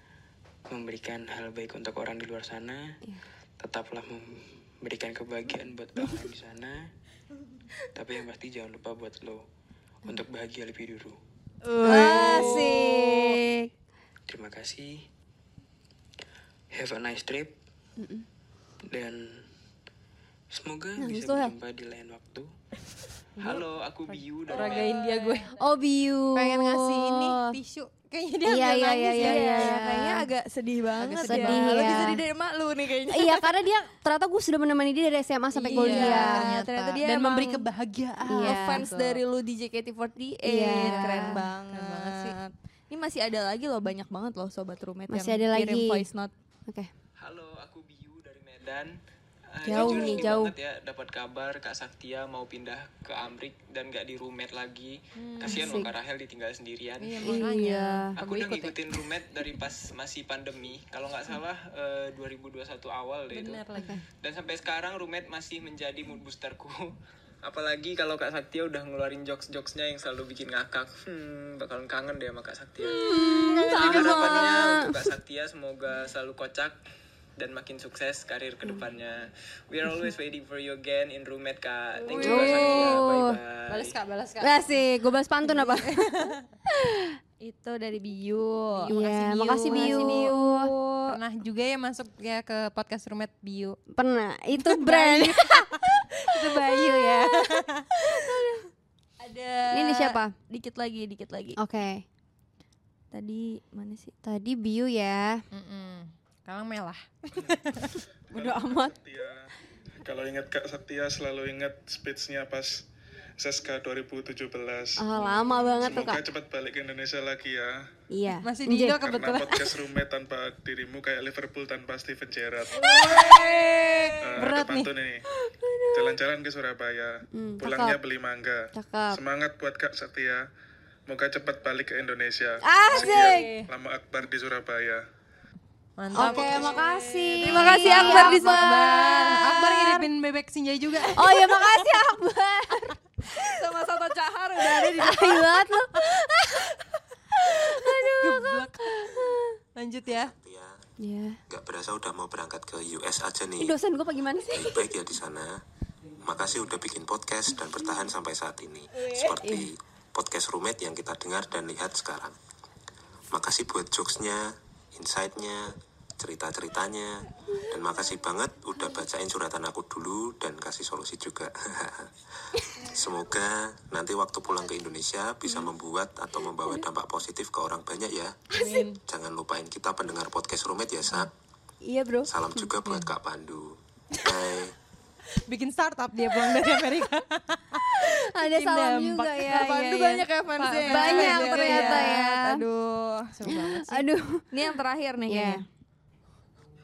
memberikan hal baik untuk orang di luar sana Iya. tetaplah memberikan kebahagiaan buat orang di sana tapi yang pasti jangan lupa buat lo untuk bahagia lebih dulu Asik. Terima kasih. Have a nice trip. Dan semoga Nangis bisa lo, Hel. berjumpa di lain waktu. Halo, aku Biu dari Raga India gue. Obiu. Pengen ngasih ini tisu. Kayaknya dia Iya, agak iya, nangis iya, ya. iya. Ya, kayaknya agak sedih banget sedih ya. Lebih sedih dari emak lu nih kayaknya. Iya, karena dia ternyata gue sudah menemani dia dari SMA sampai Iya, ya. kuliah. ternyata. dia dan emang- memberi kebahagiaan. Iya. fans dari lu di JKT48 Iya. keren banget. Keren banget sih. Ini masih ada lagi loh banyak banget loh sobat roommate Masih yang ada kirim lagi. voice note. Oke. Halo, aku Biu dari Medan. Eh, Jauh jujur nih, sedih jauh. banget ya dapat kabar Kak Saktia mau pindah ke Amrik dan gak di roommate lagi. Kasihan loh Hmm, asik. Kak Rahel ditinggal sendirian. Iya. Aku udah ya? ngikutin roommate dari pas masih pandemi. Kalau nggak salah eh, 2021 awal deh itu. Hmm. Bener lagi. Dan sampai sekarang roommate masih menjadi mood boosterku. Apalagi kalau Kak Saktia udah ngeluarin jokes-jokesnya yang selalu bikin ngakak. Hmm, bakalan kangen deh sama Kak Hmm, Saktia. Jadi harapannya untuk Kak Saktia semoga selalu kocak dan makin sukses karir Hmm. kedepannya. We are always waiting for you again in roommate Kak. Thank you Kak Saktia. Bye-bye. Balas kak, balas kak. Asik, gue balas pantun apa? Itu dari Biu. Iya, makasih Biu. Pernah juga ya masuk ya ke podcast Rumet Bio. Pernah, itu brand. Itu Bayu ya. Ada Ini siapa? Oh. Dikit lagi, dikit lagi. Oke, Tadi mana sih? tadi Biu ya. Mm-mm. Kalang melah. Bodo amat. Saktia. Kalau ingat Kak Saktia selalu ingat speech-nya pas SESKA 2017. Ah, lama banget tuh Semoga kak. cepat balik ke Indonesia lagi ya. Iya. Masih di Indo Karena kebetulan. podcast roommate tanpa dirimu kayak Liverpool tanpa Steven Gerrard. Eh, Berat ada pantun ini. Jalan-jalan ke Surabaya, Hmm, pulangnya cakep. beli mangga. Cakep. Semangat buat Kak Saktia. Moga cepat balik ke Indonesia. Asik. Lama Akbar di Surabaya. Mantap. Oke, makasih. Iya, Terima kasih Akbar di sana. Iya, Akbar ya. ngiripin bebek sinjai juga. Oh ya makasih Akbar. Sama Soto Cahar udah ada di Tai banget lu. Geblek. Lanjut ya. Saktia, Iya. nggak berasa udah mau berangkat ke US aja Ini nih. dosen gue apa gimana sih? Baik-baik ya di sana. Makasih udah bikin podcast dan bertahan sampai saat ini. Seperti podcast roommate yang kita dengar dan lihat sekarang. Makasih buat jokesnya, insight-nya, cerita-ceritanya. Dan makasih banget udah bacain suratan aku dulu dan kasih solusi juga. Semoga nanti waktu pulang ke Indonesia bisa membuat atau membawa dampak positif ke orang banyak ya. Jangan lupain kita pendengar podcast roommate ya, Sak. Iya bro. Salam juga buat Kak Pandu. Bye. Bikin startup dia pulang dari Amerika. Ada Bikin salam dampak. juga ya. Pandu iya, iya. banyak ya fansnya. ya. Banyak ternyata ya. Iya, Aduh. Seru banget. Aduh. Ini yang terakhir nih Iya. kayaknya.